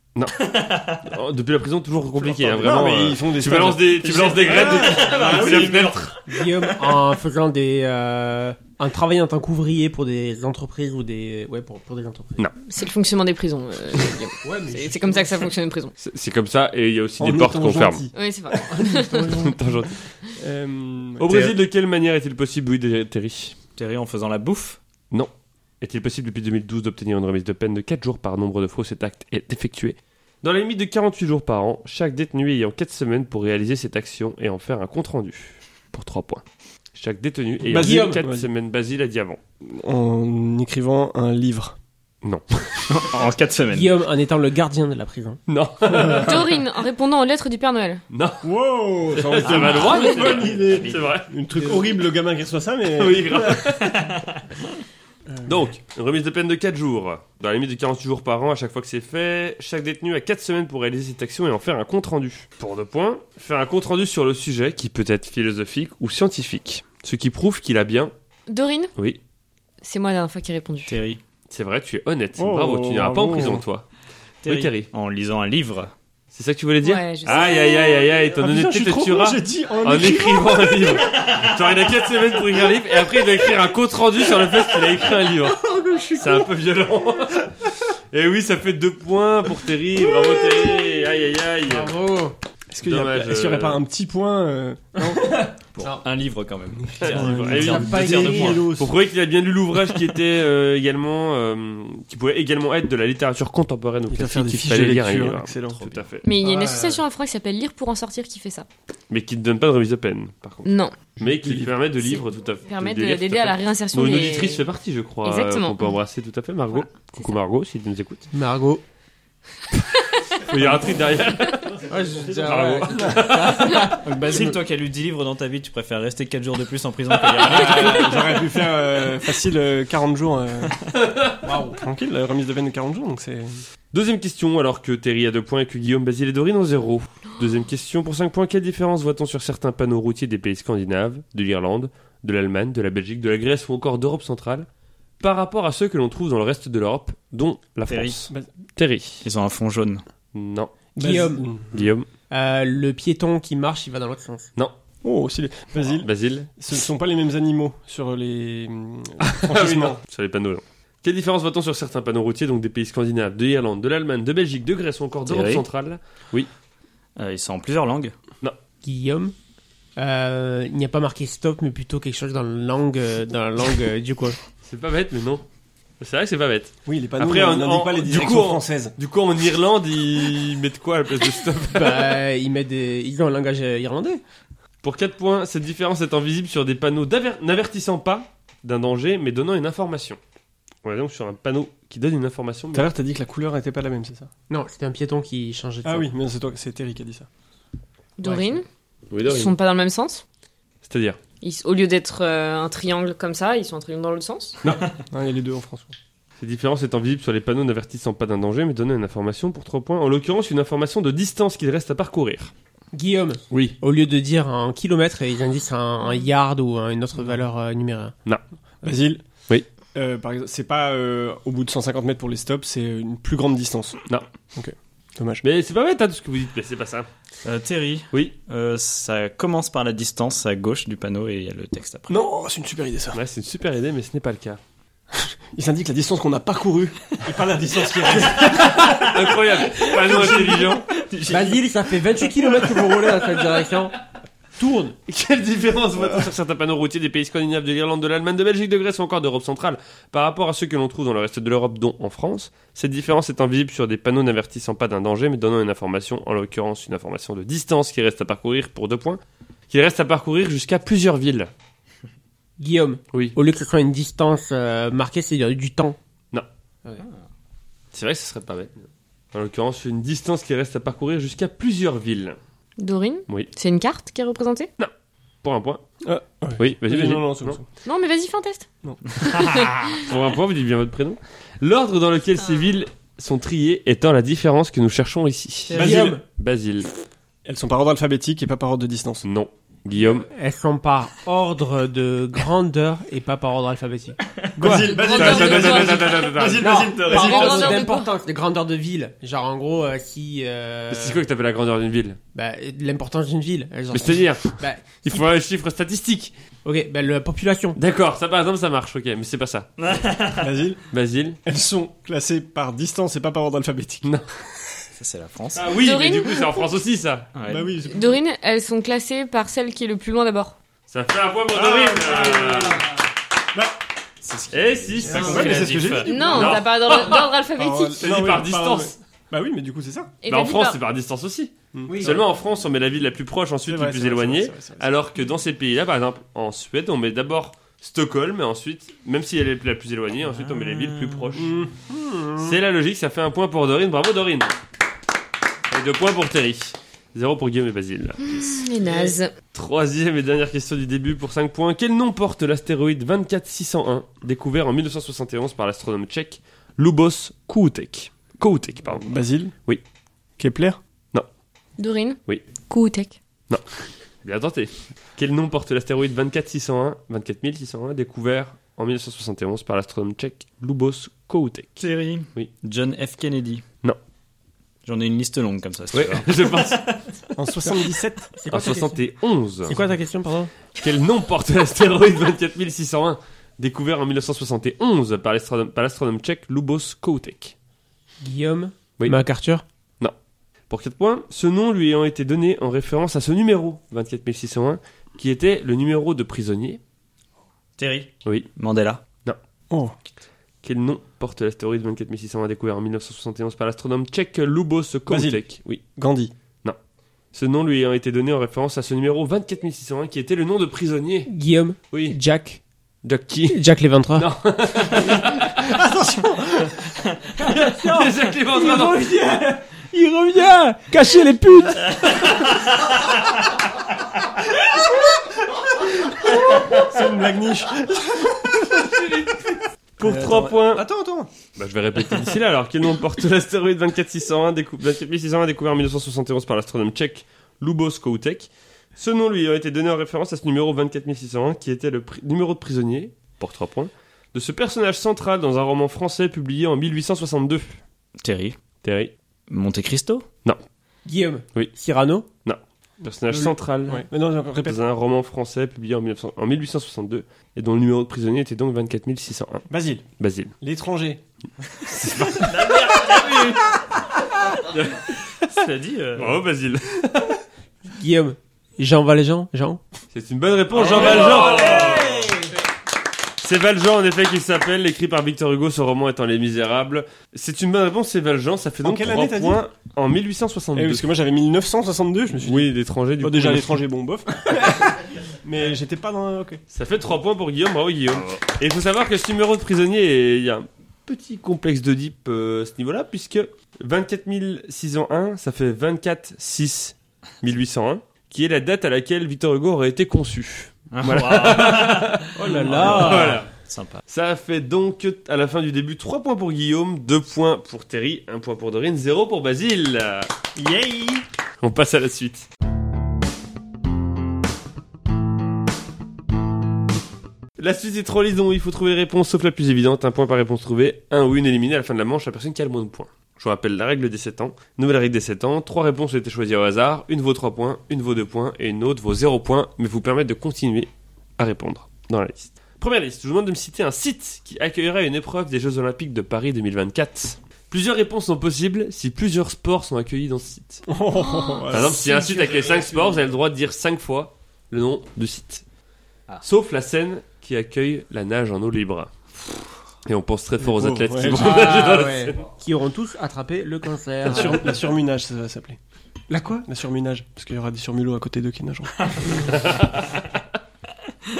Oh, Depuis la prison, toujours compliqué, hein, Non, vraiment. mais euh, ils font des tu stages. balances des, tu balances des graines Ah, de- bah depuis la fenêtre. Guillaume en faisant des euh, en travaillant en tant qu'ouvrier pour des entreprises ou des ouais pour, pour des entreprises. C'est le fonctionnement des prisons. euh, Guillaume. c'est c'est comme ça que ça fonctionne une prison. C'est c'est comme ça, et il y a aussi En des portes étant qu'on ferme. gentil. Oui, c'est vrai. T'as gentil. Euh, Au t'es- Brésil, de quelle manière est-il possible, oui, déjà, Terry Terry en faisant la bouffe. Est-il possible depuis 2012 d'obtenir une remise de peine de 4 jours par nombre de fois où cet acte est effectué Dans la limite de 48 jours par an, chaque détenu ayant 4 semaines pour réaliser cette action et en faire un compte-rendu. Pour 3 points. Chaque détenu ayant Basile. 4 Vas-y. semaines, Basile a dit avant. En écrivant un livre. Non. en 4 semaines. Guillaume, en étant le gardien de la prison. Non. Dorine, en répondant aux lettres du Père Noël. Non. Wow ça aurait été Ça va droit, mais c'est Ah, bonne vrai. idée. C'est vrai. Un truc horrible, le gamin qui reçoit ça, mais. Euh, Oui, grave. Donc, une remise de peine de 4 jours. Dans la limite de 48 jours par an, à chaque fois que c'est fait, chaque détenu a 4 semaines pour réaliser cette action et en faire un compte-rendu. Pour deux points, faire un compte-rendu sur le sujet qui peut être philosophique ou scientifique. Ce qui prouve qu'il a bien. Dorine, Oui, c'est moi la dernière fois qui ai répondu. Terry. c'est vrai, tu es honnête. Oh, bravo, tu n'iras pas en bravo. prison, toi. Oui, Terry. En lisant un livbre. C'est ça que tu voulais dire Ouais, je sais. Aïe, aïe, aïe, aïe, aïe, ton Ah, putain, je honnêteté suis te trop con, tuera. j'ai dit en En écrit. écrivant un livre. Genre, il a 4 semaines pour écrire un livre et après, il doit écrire un compte-rendu sur le fait qu'il a écrit un livre. C'est un peu violent. Et oui, ça fait deux points pour Terry. Bravo Terry. Aïe aïe aïe. Bravo Est-ce qu'il y, a- Dommage, est-ce qu'il y aurait euh, pas un petit point euh, Un livre quand même. Eh oui, tiers- il deux tiers de points. Pour prouver qu'il a bien lu l'ouvrage qui était euh, également, euh, qui pouvait également être de la littérature contemporaine ou Putain, faire classique, des qu'il fiches de fallait lire un lecture, livre. excellent. Tout à fait. Mais il y a une Ah. association en France qui s'appelle Lire pour en sortir qui fait ça. Mais qui ne donne pas de remise de peine, par contre. Non, Mais qui permet de livre tout à fait. Mm. permet de de- lire tout d'aider à fait. la réinsertion Dont une des. auditrice fait partie, je crois. Exactement. euh, qu'on peut embrasser tout à fait, Margot. Voilà, c'est Coucou ça. Margot, si tu nous écoutes. Margot. Il y a un truc derrière. Bravo. Donc, Basile, toi qui as lu 10 livres dans ta vie, tu préfères rester 4 jours de plus en prison que lire J'aurais pu faire euh, facile euh, 40 jours. euh, Tranquille, la remise de peine de 40 jours, donc c'est. Deuxième question, alors que Terry a 2 points et que Guillaume, Basile et Dorine ont 0. Deuxième question, pour 5 points, quelle différence voit-on sur certains panneaux routiers des pays scandinaves, de l'Irlande, de l'Allemagne, de la Belgique, de la Grèce ou encore d'Europe centrale par rapport à ceux que l'on trouve dans le reste de l'Europe, dont la Terry. France Terry. Ils ont un fond jaune. Non. Guillaume. Guillaume Euh, le piéton qui marche, il va dans l'autre sens. Oh, c'est les- Basile, Basile ce ne sont pas les mêmes animaux sur Ah les. hum, Ah franchissements. Sur les panneaux, non. Quelle différence voit-on sur certains panneaux routiers, donc des pays scandinaves, de l'Irlande, de l'Allemagne, de Belgique, de Grèce ou encore d'Europe Terry. centrale Euh, ils sont en plusieurs langues. Guillaume. Euh, il n'y a pas marqué stop, mais plutôt quelque chose dans la langue, euh, dans la langue euh, du coin. C'est pas bête, mais non. C'est vrai que c'est pas bête. Oui, les panneaux Après, en- n'indiquent en- pas les du directions coup, en- françaises. Du coup, en Irlande, ils mettent quoi à la place de stop bah, ils mettent des, ils ont un langage euh, irlandais. Pour 4 points, cette différence étant visible sur des panneaux d'aver- n'avertissant pas d'un danger, mais donnant une information. On est donc sur un panneau qui donne une information. Tout à Mais... l'heure, t'as dit que la couleur n'était pas la même, c'est ça Non, c'était un piéton qui changeait de Ah sens. oui, mais c'est toi, c'est Terry qui a dit ça. Dorine, ils sont pas dans le même sens. C'est-à-dire Ils- au lieu d'être euh, un triangle comme ça, ils sont un triangle dans l'autre sens. Non, Ah, il y a les deux en France. Cette différence étant visible sur les panneaux n'avertissant pas d'un danger, mais donnant une information pour 3 points. En l'occurrence, une information de distance qu'il reste à parcourir. Guillaume. Oui. Au lieu de dire un kilomètre, ils indiquent un, un yard ou un- une autre valeur euh, numéraire. Basile Oui. Euh, par exemple, c'est pas euh, au bout de 150 mètres pour les stops, c'est une plus grande distance. Non. Ok. Dommage. Mais c'est pas bête, hein, tout ce que vous dites, mais c'est pas ça. Euh, Terry, Oui. euh, ça commence par la distance à gauche du panneau et il y a le texte après. Non, oh, c'est une super idée ça. Ouais, c'est une super idée, mais ce n'est pas le cas. Ils indiquent la distance qu'on a parcourue et pas la distance qui reste. Incroyable Panneau intelligent Basile, ça fait 28 km que vous roulez dans cette direction. Tourne. Quelle différence voit-on sur certains panneaux routiers des pays scandinaves, de l'Irlande, de l'Allemagne, de Belgique, de Grèce ou encore d'Europe centrale par rapport à ceux que l'on trouve dans le reste de l'Europe, dont en France Cette différence étant visible sur des panneaux n'avertissant pas d'un danger, mais donnant une information, en l'occurrence une information de distance qui reste à parcourir pour deux points, qui reste à parcourir jusqu'à plusieurs villes. Guillaume. Oui. Au lieu que ce soit une distance euh, marquée, c'est du du temps. C'est vrai que ce serait pas bête. En l'occurrence, une distance qui reste à parcourir jusqu'à plusieurs villes. Dorine, Oui. c'est une carte qui est représentée Pour un point. Ah, ouais. Oui, vas-y, vas-y. non, non, c'est bon. Non, mais vas-y, fais un test. Pour un point, vous dites bien votre prénom. L'ordre dans lequel ces villes sont triées étant la différence que nous cherchons ici. Basile. Guillaume. Basile. Elles sont par ordre alphabétique et pas par ordre de distance. Non. Guillaume. Elles sont par ordre de grandeur et pas par ordre alphabétique. Basile, Grandeur de grandeur. Basile. par vas-y, ordre vas-y. d'importance, de grandeur de ville. Genre en gros, euh, si euh, C'est quoi que t'appelles la grandeur d'une ville bah, l'importance d'une ville. Elles ont- Mais C'est-à-dire, bah, il faut un chiffre statistique. ok, bah, la population. D'accord, ça par exemple ça marche, ok, mais c'est pas ça. Basile, Basile. elles sont classées par distance et pas par ordre alphabétique. Ça, c'est la France. Ah oui, Dorine mais du coup c'est en France aussi ça. Ah, Ouais. Bah oui, c'est plus- Dorine, elles sont classées par celle qui est le plus loin d'abord. Ça fait un point pour Dorine. C'est ce qui- Eh si, c'est c'est ça ça ouais, mais qu'on c'est ce que j'ai a dit. dit. Non, Non. Ah, t'as pas d'ordre d'ordre Par ordre- alphabétique. C'est non, dit oui, par ordre- distance. Bah oui, mais du coup, c'est ça. Et Mais en t'as dit France par- c'est par distance aussi. Oui, Seulement en France on met la ville la plus proche, ensuite C'est vrai, la plus c'est vrai, éloignée. c'est vrai, c'est vrai, c'est vrai. Alors que dans ces pays-là, par exemple en Suède, on met d'abord Stockholm, et ensuite, même si elle est la plus éloignée, ensuite on met les villes plus proches. Mhm. C'est la logique, ça fait un point pour Dorine. Bravo Dorine. Et deux points pour Terry. Zéro pour Guillaume et Basile. Les nazes. Troisième et dernière question du début pour 5 points. Quel nom porte l'astéroïde 24601, découvert en 1971 par l'astronome tchèque Lubos Koutek Koutek, pardon. Basile Oui. Kepler Dorine Oui. Koutek. Bien tenté. Quel nom porte l'astéroïde 24601, 24601, découvert en 1971 par l'astronome tchèque Lubos Koutek Thierry. Oui. John F. Kennedy. Non. J'en ai une liste longue comme ça. si Oui, tu je veux. pense. En 77 C'est En quoi, ta question 71. C'est quoi ta question, pardon Quel nom porte l'astéroïde 24601 découvert en 1971 par l'astronome par l'astronome tchèque Lubos Koutek Guillaume Oui. MacArthur Pour 4 points, ce nom lui ayant été donné en référence à ce numéro 24601 qui était le numéro de prisonnier. Thierry. Oui. Mandela. Oh, Quel nom porte l'astéroïde 24601 découvert en 1971 par l'astronome tchèque Lubos Koutek Oui. Gandhi. Ce nom lui ayant été donné en référence à ce numéro 24601 qui était le nom de prisonnier. Guillaume Oui. Jack Jack qui Jack les 23 Non. Jacques Léventreur, non. revient Il revient Cachez les putes C'est une blague niche. Pour Euh, 3 attends, points. Attends, attends. Bah, je vais répéter d'ici là. Alors, quel nom porte l'astéroïde 24601 décou- 24601 découvert en 1971 par l'astronome tchèque Lubos Koutek Ce nom lui a été donné en référence à ce numéro 24601 qui était le pri- numéro de prisonnier, pour 3 points, de ce personnage central dans un roman français publié en 1862. Thierry. Terry, Monte Cristo. Guillaume Oui. Cyrano personnage Le- central Ouais. Mais non, j'ai encore répète. dans un roman français publié en 1900 en 1862 et dont le numéro de prisonnier était donc 24601. Basile, Basile. l'étranger. Cela dit. euh, Bravo, Basile. Guillaume Jean Valjean Jean C'est une bonne réponse, Jean Oh Valjean. C'est Valjean, en effet, qu'il s'appelle, écrit par Victor Hugo, ce roman étant Les Misérables. C'est une bonne réponse, c'est Valjean, ça fait En donc quelle 3 année t'as dit points en Eh, 1862. parce que moi j'avais 1962, je me suis dit. Oui, l'étranger, du Oh, coup. déjà l'étranger, bon bof. Mais j'étais pas dans. Ok. Ça fait 3 points pour Guillaume, bravo Guillaume. Et il faut savoir que ce numéro de prisonnier, il y a un petit complexe d'Oedipe euh, à ce niveau-là, puisque 24601, ça fait 246 1801, qui est la date à laquelle Victor Hugo aurait été conçu. Oh là Ah. Voilà. Sympa. Ça fait donc à la fin du début 3 points pour Guillaume, 2 points pour Terry, 1 point pour Dorine, 0 pour Basile. Yay. On passe à la suite. La suite est trop lise, donc il faut trouver les réponses sauf la plus évidente. Un point par réponse trouvée, un ou une éliminée à la fin de la manche, la personne qui a le moins de points. Je vous rappelle la règle des 7 ans. Nouvelle règle des 7 ans. Trois réponses ont été choisies au hasard. Une vaut 3 points, une vaut 2 points et une autre vaut 0 points, mais vous permettent de continuer à répondre dans la liste. Première liste, je vous demande de me citer un site qui accueillera une épreuve des Jeux Olympiques de Paris 2024. Plusieurs réponses sont possibles si plusieurs sports sont accueillis dans ce site. Oh, Par exemple, si un site accueille 5 sports, vous avez le droit de dire 5 fois le nom du site. Ah. Sauf la scène qui accueille la nage en eau libre. Et on pense très fort aux pauvres, athlètes qui ouais. vont nager dans Ah, la ouais. Qui auront tous attrapé le cancer. La, sur- la surmunage, ça va s'appeler. La quoi La surmunage, parce qu'il y aura des surmulots à côté d'eux qui nageront.